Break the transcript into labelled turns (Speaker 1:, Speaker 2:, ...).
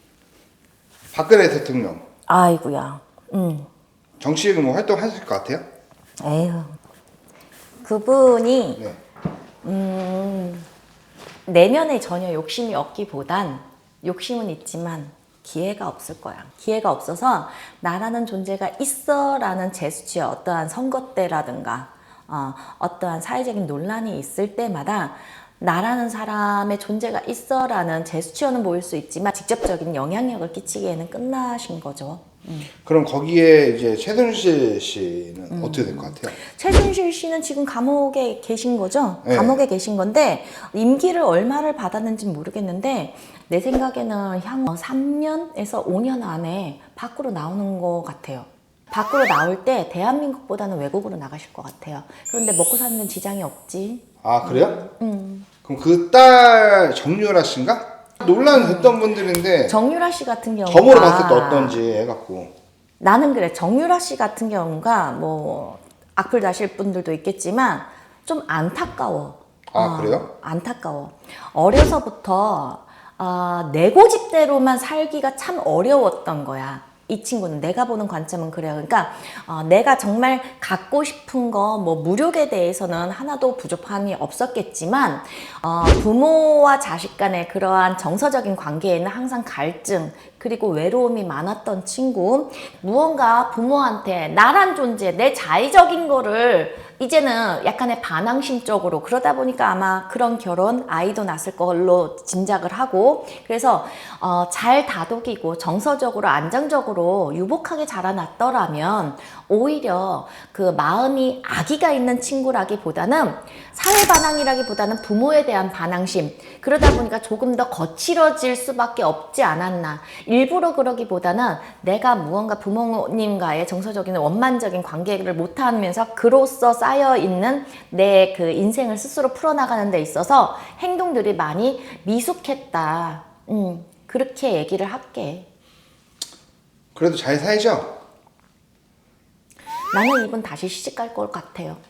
Speaker 1: 박근혜 대통령
Speaker 2: 아이고야. 음.
Speaker 1: 정치적인 뭐 활동하실 것 같아요?
Speaker 2: 에휴. 그분이
Speaker 1: 네.
Speaker 2: 음, 내면에 전혀 욕심이 없기보단 욕심은 있지만 기회가 없을 거야. 기회가 없어서 나라는 존재가 있어라는 제스처의 어떠한 선거 때라든가 어, 어떠한 사회적인 논란이 있을 때마다 나라는 사람의 존재가 있어라는 제스처는 보일 수 있지만 직접적인 영향력을 끼치기에는 끝나신 거죠.
Speaker 1: 그럼 거기에 이제 최순실 씨는
Speaker 2: 음.
Speaker 1: 어떻게 될 것 같아요?
Speaker 2: 최순실 씨는 지금 감옥에 계신 거죠?
Speaker 1: 네.
Speaker 2: 감옥에 계신 건데 임기를 얼마를 받았는지 모르겠는데 내 생각에는 향후 3년에서 5년 안에 밖으로 나오는 것 같아요. 밖으로 나올 때 대한민국보다는 외국으로 나가실 것 같아요. 그런데 먹고 사는 지장이 없지.
Speaker 1: 아 그래요?
Speaker 2: 음.
Speaker 1: 그럼 그 딸 정유라 씨인가? 논란 됐던 분들인데
Speaker 2: 정유라 씨 같은 경우가
Speaker 1: 점으로 봤을 때 어떤지 해갖고
Speaker 2: 나는 그래 정유라 씨 같은 경우가 뭐 악플 다실 분들도 있겠지만 좀 안타까워.
Speaker 1: 아, 그래요?
Speaker 2: 안타까워. 어려서부터 아, 내 고집대로만 살기가 참 어려웠던 거야. 이 친구는 내가 보는 관점은 그래요. 그러니까 어, 내가 정말 갖고 싶은 거 뭐 무력에 대해서는 하나도 부족함이 없었겠지만 어, 부모와 자식 간의 그러한 정서적인 관계에는 항상 갈증 그리고 외로움이 많았던 친구 무언가 부모한테 나란 존재 내 자의적인 거를 이제는 약간의 반항심적으로 그러다 보니까 아마 그런 결혼 아이도 낳았을 걸로 짐작을 하고 그래서 어, 잘 다독이고 정서적으로 안정적으로 유복하게 자라났더라면 오히려 그 마음이 아기가 있는 친구라기보다는 사회 반항이라기보다는 부모에 대한 반항심 그러다 보니까 조금 더 거칠어질 수밖에 없지 않았나 일부러 그러기보다는 내가 무언가 부모님과의 정서적인 원만적인 관계를 못하면서 그로써 쌓여 있는 내 그 인생을 스스로 풀어나가는 데 있어서 행동들이 많이 미숙했다. 음, 그렇게 얘기를 할게.
Speaker 1: 그래도 잘 살죠?
Speaker 2: 나는 이분 다시 시집 갈 것 같아요.